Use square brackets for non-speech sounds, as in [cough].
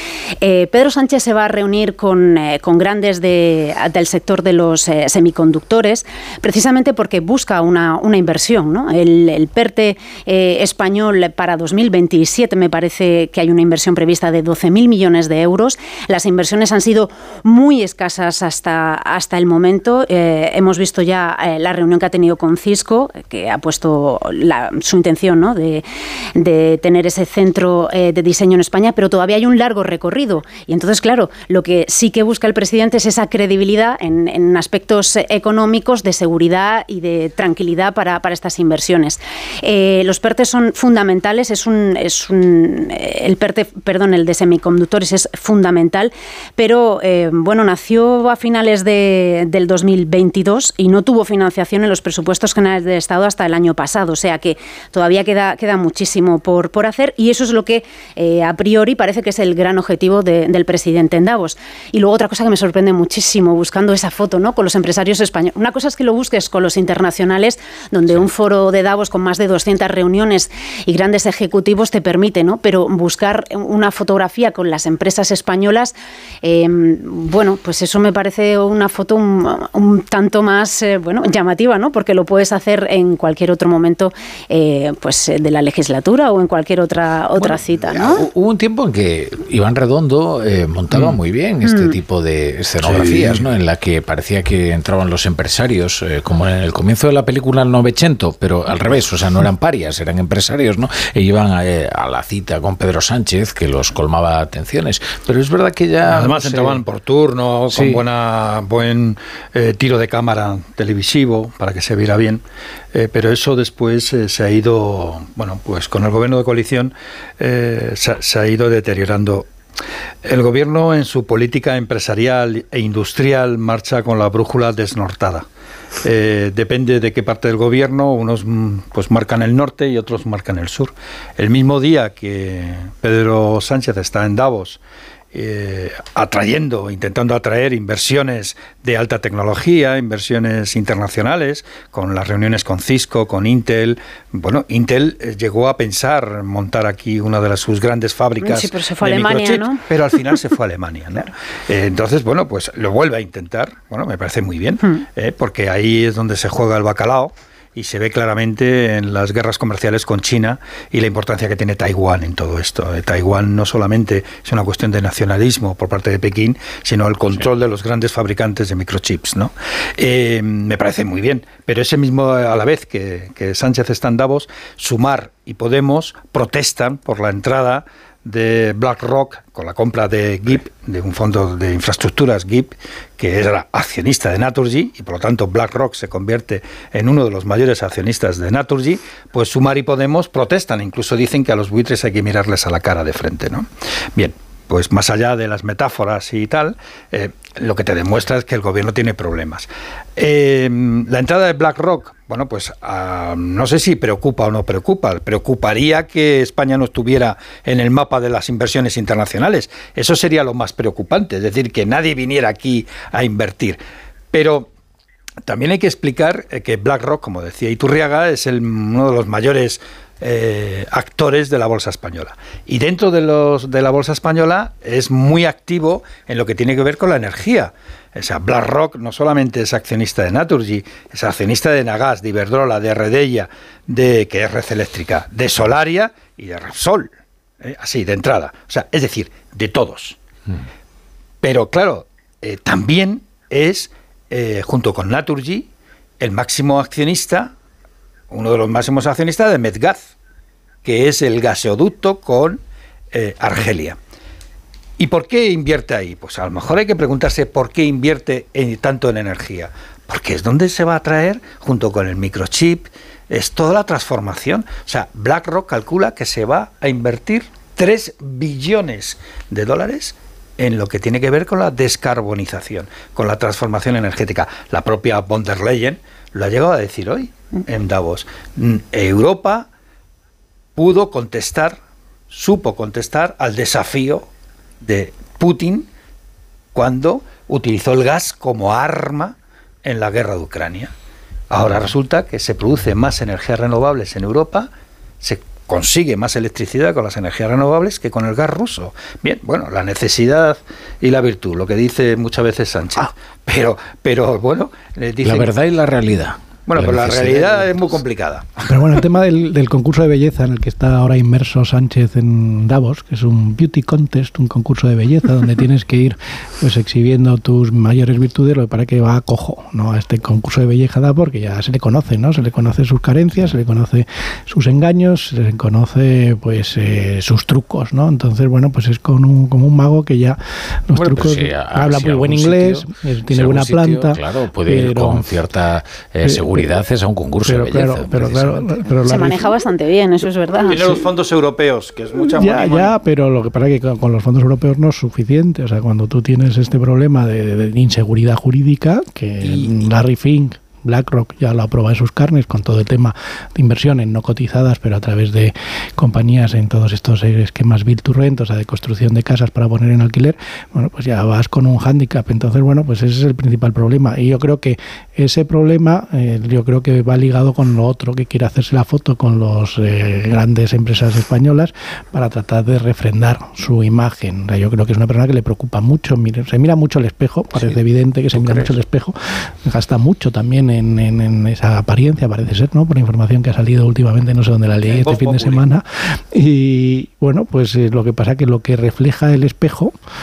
Pedro Sánchez se va a reunir con, con grandes de, del sector de los semiconductores, precisamente porque busca una, una inversión, ¿no? El, PERTE español para 2027 me parece que hay una inversión prevista de 12.000 millones de euros. Las inversiones han sido muy escasas hasta, hasta el momento. Eh, hemos visto ya eh, la reunión que ha tenido con Cisco, que ha puesto su intención ¿no? de, tener ese centro eh, de diseño en España, pero todavía hay un largo recorrido. Y entonces, claro, lo que sí que busca el presidente es esa credibilidad en, aspectos económicos, de seguridad y de tranquilidad para, para estas inversiones. los PERTES son fundamentales, es un, es un el PERTE, perdón, el de semiconductores es fundamental, pero bueno, nació a finales del 2022 y no tuvo financiación en los presupuestos generales Estado hasta el año pasado. O sea que todavía queda, queda muchísimo por, por hacer y eso es lo que eh, a priori parece que es el gran objetivo del presidente en Davos. Y luego otra cosa que me sorprende muchísimo buscando esa foto ¿no? con los empresarios españoles. Una cosa es que lo busques con los internacionales, donde un foro de Davos con más de 200 reuniones y grandes ejecutivos te permite, ¿no? pero buscar una fotografía con las empresas españolas, eh, bueno, pues eso me parece una foto un, tanto más eh, bueno, llamativa, ¿no? Porque lo puedes hacer en cualquier otro momento eh, pues, de la legislatura o en cualquier otra, otra cita, ¿no? Hubo un tiempo en que Iván Redondo eh, montaba mm. muy bien este mm. tipo de escenografías, ¿no? En la que parecía que entraban los empresarios, como en el comienzo de la película Novecento, pero al revés, o sea, no eran parias, eran empresarios, ¿no? E iban a, la cita con Pedro Sánchez, que los colmaba atenciones. Pero es verdad que ya... Además entraban por turno, con buena, buen eh, tiro de cámara televisivo para que se viera bien, eh, pero eso después eh, se ha ido, bueno, pues con el gobierno de coalición se, ha ido deteriorando el gobierno en su política empresarial e industrial marcha con la brújula desnortada. depende de qué parte del gobierno, unos mm, pues marcan el norte y otros marcan el sur. El mismo día que Pedro Sánchez está en Davos eh, atrayendo, intentando atraer inversiones de alta tecnología, inversiones internacionales, con las reuniones con Cisco, con Intel. Bueno, Intel eh, llegó a pensar montar aquí una de las, sus grandes fábricas. Sí, pero se fue a Alemania, ¿no? Pero al final se [laughs] fue a Alemania, ¿no? Eh, entonces, bueno, pues lo vuelve a intentar. Bueno, me parece muy bien, hmm. porque ahí es donde se juega el bacalao y se ve claramente en las guerras comerciales con China y la importancia que tiene Taiwán en todo esto. Eh, Taiwán no solamente es una cuestión de nacionalismo por parte de Pekín, sino el control de los grandes fabricantes de microchips. ¿no? Eh, me parece muy bien, pero ese mismo a la vez que, que Sánchez está en Davos, Sumar y Podemos protestan por la entrada de BlackRock con la compra de GIP, de un fondo de infraestructuras GIP, que era accionista de Naturgy y por lo tanto BlackRock se convierte en uno de los mayores accionistas de Naturgy, pues Sumar y Podemos protestan, incluso dicen que a los buitres hay que mirarles a la cara de frente, ¿no? Bien, pues más allá de las metáforas y tal, eh, lo que te demuestra es que el gobierno tiene problemas. Eh, la entrada de BlackRock, bueno, pues ah, no sé si preocupa o no preocupa. Preocuparía que España no estuviera en el mapa de las inversiones internacionales. Eso sería lo más preocupante, es decir, que nadie viniera aquí a invertir. Pero también hay que explicar eh, que BlackRock, como decía Iturriaga, es el, uno de los mayores eh, actores de la bolsa española. Y dentro de, los, de la bolsa española es muy activo en lo que tiene que ver con la energía. O sea, BlackRock no solamente es accionista de Naturgy, es accionista de Nagas, de Iberdrola, de Redella, de que es Red Eléctrica, de Solaria y de Repsol. ¿eh? Así, de entrada. O sea, es decir, de todos. Mm. Pero claro, eh, también es, junto con Naturgy, el máximo accionista uno de los máximos accionistas de Medgaz, que es el gasoducto con eh, Argelia. ¿Y por qué invierte ahí? Pues a lo mejor hay que preguntarse por qué invierte tanto en energía. Porque es donde se va a traer, junto con el microchip, es toda la transformación. O sea, BlackRock calcula que se va a invertir 3 billones de dólares en lo que tiene que ver con la descarbonización, con la transformación energética. La propia von der Leyen lo ha llegado a decir hoy en Davos. Europa pudo contestar, supo contestar al desafío de Putin cuando utilizó el gas como arma en la guerra de Ucrania. Ahora resulta que se produce más energías renovables en Europa, se consigue más electricidad con las energías renovables que con el gas ruso. Bien, bueno, la necesidad y la virtud, lo que dice muchas veces Sánchez. Ah. Pero, pero bueno, la verdad y la realidad. Bueno, pero la realidad es muy complicada. Pero bueno, el tema del, concurso de belleza en el que está ahora inmerso Sánchez en Davos, que es un beauty contest, un concurso de belleza donde [laughs] tienes que ir pues exhibiendo tus mayores virtudes, lo que para que va a cojo, ¿no? A este concurso de belleza da porque ya se le conoce, ¿no? Se le conoce sus carencias, se le conoce sus engaños, se le conoce pues eh, sus trucos, ¿no? Entonces, bueno, pues es como un, como un mago que ya los trucos habla muy buen inglés, eh, tiene buena planta, claro, puede ir con cierta eh, seguridad es a un concurso de belleza. Pero, Se maneja bastante bien, eso es verdad. Tiene los fondos europeos, que es mucha Ya, ya, pero lo que pasa es que con los fondos europeos no es suficiente. O sea, cuando tú tienes este problema de, inseguridad jurídica, que Larry Fink BlackRock ya lo aprueba en sus carnes con todo el tema de inversiones no cotizadas, pero a través de compañías en todos estos esquemas build to rent, o sea, de construcción de casas para poner en alquiler, bueno, pues ya vas con un hándicap. Entonces, bueno, pues ese es el principal problema. Y yo creo que ese problema, eh, yo creo que va ligado con lo otro, que quiere hacerse la foto con las eh, grandes empresas españolas para tratar de refrendar su imagen. yo creo que es una persona que le preocupa mucho, se mira mucho el espejo, parece evidente que se mira mucho el espejo, gasta mucho también en, esa apariencia, parece ser, ¿no? Por la información que ha salido últimamente, no sé dónde la leí este fin de semana. Y bueno, pues eh, lo que pasa que lo que refleja el espejo